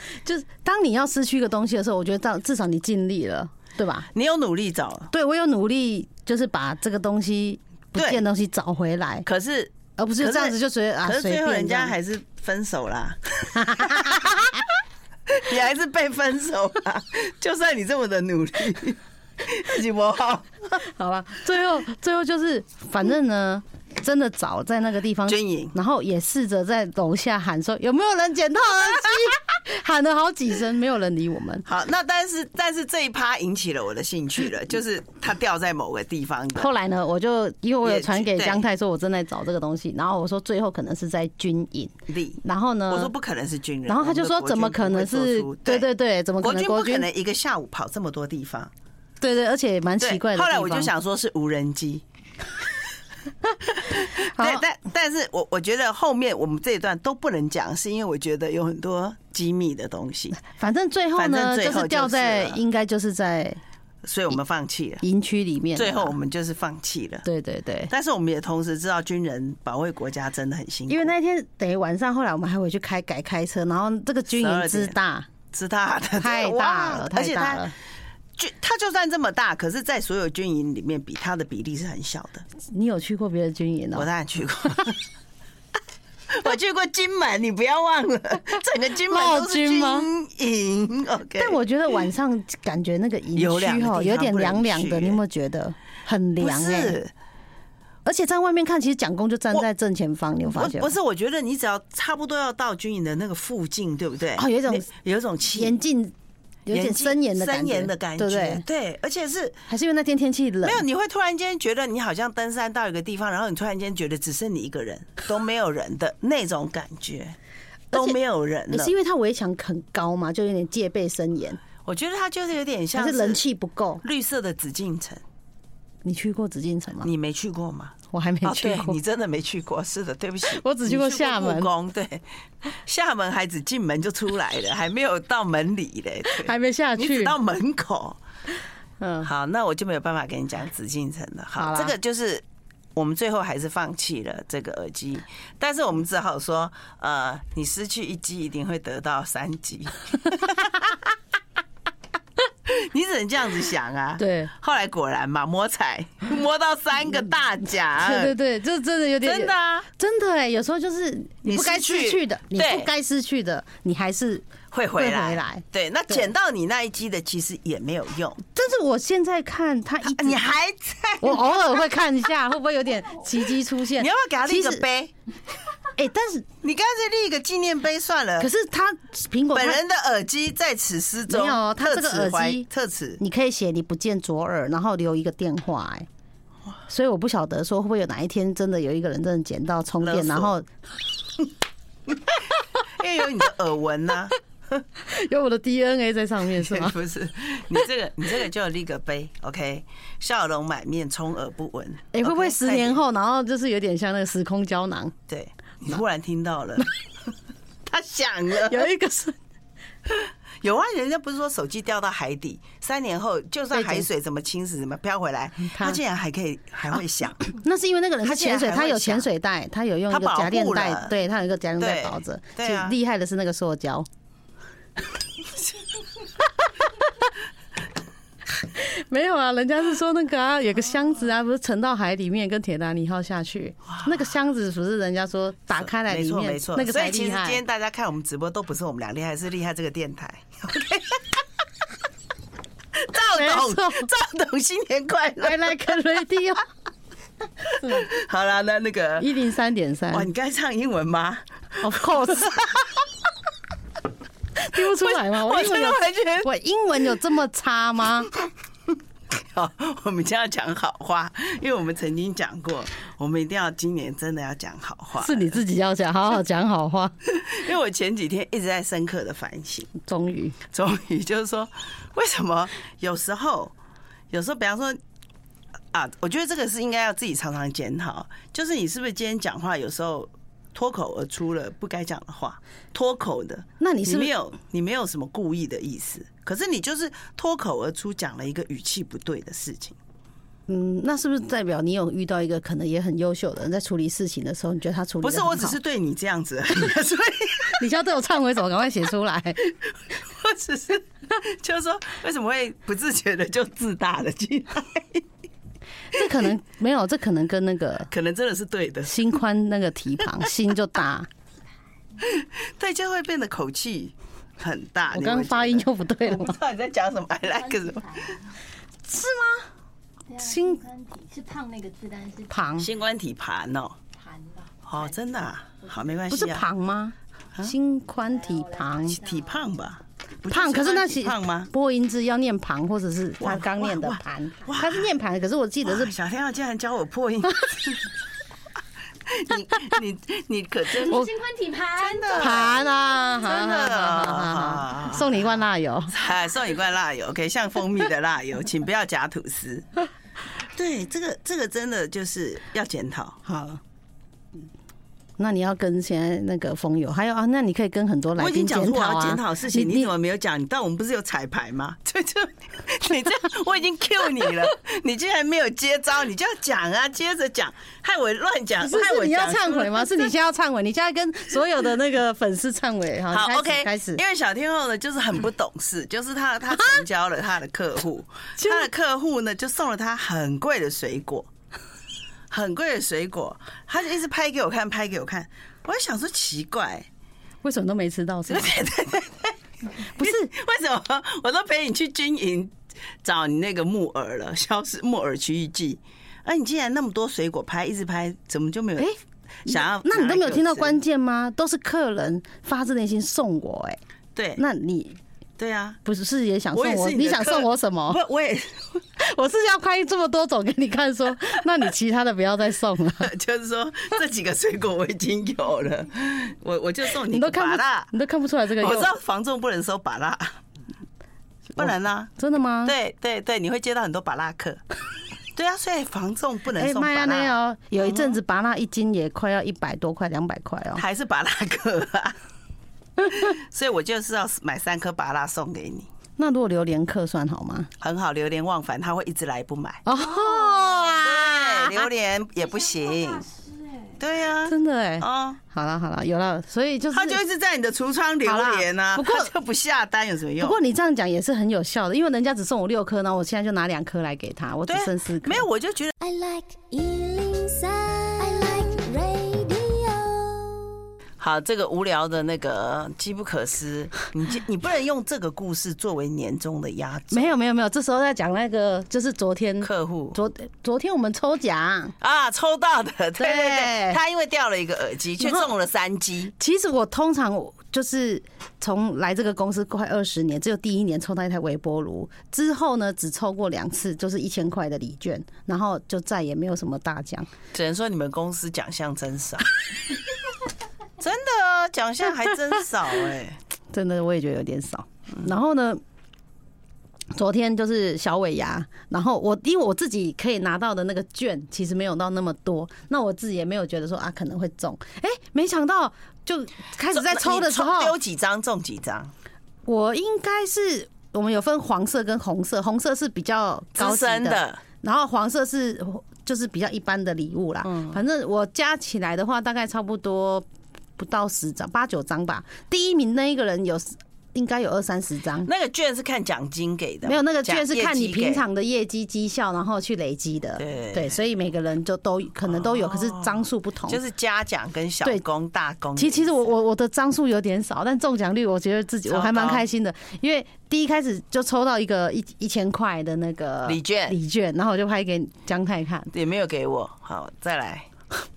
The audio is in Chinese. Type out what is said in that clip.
就是当你要失去一个东西的时候，我觉得到至少你尽力了，对吧？你有努力找，对我有努力，就是把这个东西不见的东西找回来，可是而不是就这样子就随啊可是随最后便人这家样。还是分手啦， 你还是被分手啦。 就算你这么的努力， 自己不好，好吧，最后最后就是反正呢，真的找在那个地方军营然后也试着在楼下喊说有没有人捡到耳机， 喊了好几声，没有人理我们。好。那但是但是这一趴引起了我的兴趣 了，就是它掉在某个地 方的。后来呢，我就因为我有也传给对江太说我正在找这个东西，然后我说最后可能是在军营，力，然后呢，我说不可能是军人，呃然后他就我们的说国军怎么可能不会做是出？对对对，怎么可国能军不国军可？能一个下午跑这么多地方。对对，而且也蛮奇怪的。后来我就，想说是无人机。好对，但但是我我觉得后面我们这一段都不能讲，是因为我觉得有很多机密的东西，反正最后反正呢，最后就是掉在就是了应该就是在所以我们放弃了。营区里面啦。最后我们就是放弃了。对对对，但是我们也同时知道，军人保卫国家真的很辛苦，因为那一天等于晚上，后来我们还回去开改开车，然后这个军营12之大知道的太大了，而且太大他了。军他就算这么大，可是，在所有军营里面，比他的比例是很小的。你有去过别的军营我哦？当然去过， 我去过金门，你不要忘了， 整个金门都是军冒营。OK，但我觉得晚上感觉那个营有两区个哦，地有方点不能凉凉去的，欸你有没有觉得很不凉？哎，是，而且在外面看，其实蒋公就站我在正前方，你有发我现吗？不是，我觉得你只要差不多要到军营的那个附近，对不对？哦有一种你有一种气，严禁，有点睛森严的感森觉，严的感对不觉对，？对，而且是还是因为那天天气冷没，有，你会突然间觉得你好像登山到一个地方，然后你突然间觉得只剩你一个人，都没有人 的那种感觉，而都且没有人也了是。因为它围墙很高嘛，就有点戒备森严，我觉得它就是有点像还是人气不够。绿色的紫禁城，你去过紫禁城吗？你没去过吗？我还没哦，去对过你。真的没去过，是的，对不起，我只去你过过厦门故宫，对，厦门还只进门就出来了，还没有到门里嘞，对还没下你只去，到门口。嗯，好，那我就没有办法跟你讲紫禁城了。好好，啦这个就是我们最后还是放弃了这个耳机，但是我们只好说，呃，你失去一机一定会得到三机。 你只能这样子想啊。对，后来果然嘛，摸彩 摸到三个大奖， 对对对，这真的有点真的啊，真的哎，有时候就是你你不该失去失去的，你对不该失去的，你还是。会回会来。回来对，那捡到你那一机的其实也没有用，但是我现在看他一直，啊你还在。我偶尔会看一下，会不会有点奇迹出 现？你要不要给他立个其实？碑？哎，但是你干脆立一个纪念碑算了可。是他苹果它本人的耳机在此失踪，没有他这个特此耳怀机特此你可以写你不见左耳，然后留一个电话、哎，所以我不晓得说会不会有哪一天真的有一个人真的捡到充勒电，索然后因为有你的耳闻呐、 有我的 DNA 在上面是吗？ 不是你这个你这个就立个碑，OK，笑容满面，充耳不闻。 哎、会不会 OK，十快年点？后，然后就是有点像那个时空胶囊， 啊对你忽然听到了，他想了，有一个是有啊，人家不是说手机掉到海底，三年后就算海水怎么侵蚀、怎么飘回来，嗯它竟然还可以还会响。那是因为那个人是潜水，他竟然还他会有潜水袋，他有用一个他保护夹链袋了，对他有一个夹链袋对包着。对其实啊厉害的是那个塑 胶。没有啊，人家是说那个啊，有个箱子啊，不是沉到海里面，跟铁达尼号下去，那个箱子不是人家说打开来没里错面没错，那个所才以其厉实今害天。大家看我们直播都不是我们俩厉害，是厉害这个电台。OK，赵没董，错赵董新年快乐！ I like radio 好啦，那那个一零三点三哇，你刚才唱英文吗？ ，Of course，听不出来吗？我我英真文的有完全我英文有这么 差吗？好，我们就要讲好话，因为我们曾经讲过，我们一定要今年真的要讲好话。是你自己要讲，好好讲好话。因为我前几天一直在深刻的反省，终于， 终于就是说，为什么有时候，有时候，比方说。啊，我觉得这个是应该要自己常常检讨，就是你是不是今天讲话有时候脱口而出了不该讲的话，脱口的，那你是不没是有你没有什么故意的意思，可是你就是脱口而出讲了一个语气不对的事情。嗯？那是不是代表你有遇到一个可能也很优秀的人，在处理事情的时候，你觉得他处理不得是，很我只好是对你这样子而 已，所以你叫这种忏悔怎么赶快写出 来？我只是 就是说，为什么会不自觉的就自大了起来？这可能没有，这可能跟那个 可能真的是对的，心宽那个蹄 膀，心就大。对，就会变得口气很大。我你刚会刚觉发得音就不对了 我不吗知？道你在讲什么，I like 什么。对新啊新宽体是胖那个字，但是旁新冠体盘哦，盘吧？哦，真的啊，好，没关不是系啊，旁吗？心宽体旁，体胖吧？不就胖，可是那体其胖吗？播音字要念旁，或者是哇他刚念的哇哇盘，哇他是念盘，可是我记得哇是小天耀竟然教我破 音，你你你可真我新宽体盘真的盘啊，好真的好好好好好好送你一罐辣油。啊，送一罐辣油，OK，像蜂蜜的辣油，请不要夹吐司。对，这个这个真的就是要检讨。好，那你要跟现在那个风友，还有啊，那你可以跟很多来我已宾经讲检说我讨要啊，检讨的事情，你你怎么没有讲？你但我们不是有彩排吗？ 这就你这样，我已经 Q 你 了，你竟然没有接招，你就要讲啊，接着讲，害我乱讲，不害是是我你要讲忏出 悔吗？是你现在要忏悔，你现在跟所有的那个粉丝 忏悔好好你开始，OK，开始因。为小天后呢，就是很不懂事， 就是他他成交了他的客户，他的客户呢就送了他很贵的水果，很贵的水果，他就一直拍给我看，拍给我看，我就想说奇怪，为什么都没吃到？是吗？ 不是，为什么我都陪你去军营找你那个木耳了，消失木耳区域记，啊，你竟然那么多水果拍，一直拍，怎么就没有？哎想要那你都没有听到拿来给我关键吗？都是客人发自内心送我，哎，吃对那你对啊，不是是也想送也我？是你的想客送我什么？不， 我也。我是要拍这么多种给你看，说，那你其他的不要再送了。就是说这几个水果我已经有了，我我就送 你你一都个芭看不乐，。你都看不出来这个用我知道房仲不能收芭乐，哦不然呢、真的吗？对对对，你会接到很多芭乐客。对啊，所以房仲不能哎，送妈呀，芭那乐，哦，有一阵子拔蜡一斤也快要一百多块，两百块哦。还是芭乐客啊。 所以我就是要买三颗芭乐送给你，那如果榴莲客算好吗？很好，榴莲忘返，他会一直来不买。哦啊对，榴莲也不行。对啊，哎真的哎，哦，好了好了，有了，所以就是他就一直在你的橱窗榴莲啊，好啦不过他就不下单有什么用？不过你这样讲也是很有效的，因为人家只送我六颗，然后我现在就拿两颗来给他，我只对啊剩四颗。没有，我就觉得。 I like Ealing Sound. I like radio. 好，这个无聊的那个机不可失，你就 你不能用这个故事作为年终的压轴。没有没有没有，这时候在讲那个就是昨天客户昨昨天我们抽奖，啊，抽到的，对对对对，他因为掉了一个耳机，却你不中了三击。其实我通常就是从来这个公司快二十年，只有第一年抽到一台微波炉，之后呢只抽过两次，就是一千块的礼券，然后就再也没有什么大奖。只能说你们公司奖项真 少，真的啊，奖项还真少 哎、真的我也觉得有点少。然后呢，昨天就是小尾牙，然后我因为我自己可以拿到的那个券其实没有到那么多，那我自己也没有觉得说啊可能会中，哎，没想到就开始在抽的时候你抽丢几张中几张，我应该是我们有分黄色跟红色，红色是比较高资级深的，的然后黄色是就是比较一般的礼物啦。嗯反正我加起来的话，大概差不多不到十张，八九张吧。第一名那一个人有应该有二三十张。那个券是看奖金给的，没有那个奖券是看你业绩给平常的业绩绩效，然后去累积的。对哦所以每个人就都可能都有，可是张数不同。就是嘉奖跟小对工大工。其实其实我我我的张数有点少，但中奖率我觉得自己超高我还蛮开心的，因为第一开始就抽到一个一一千块的那个礼券礼券，然后我就拍给江太看，也没有给我，好再 来，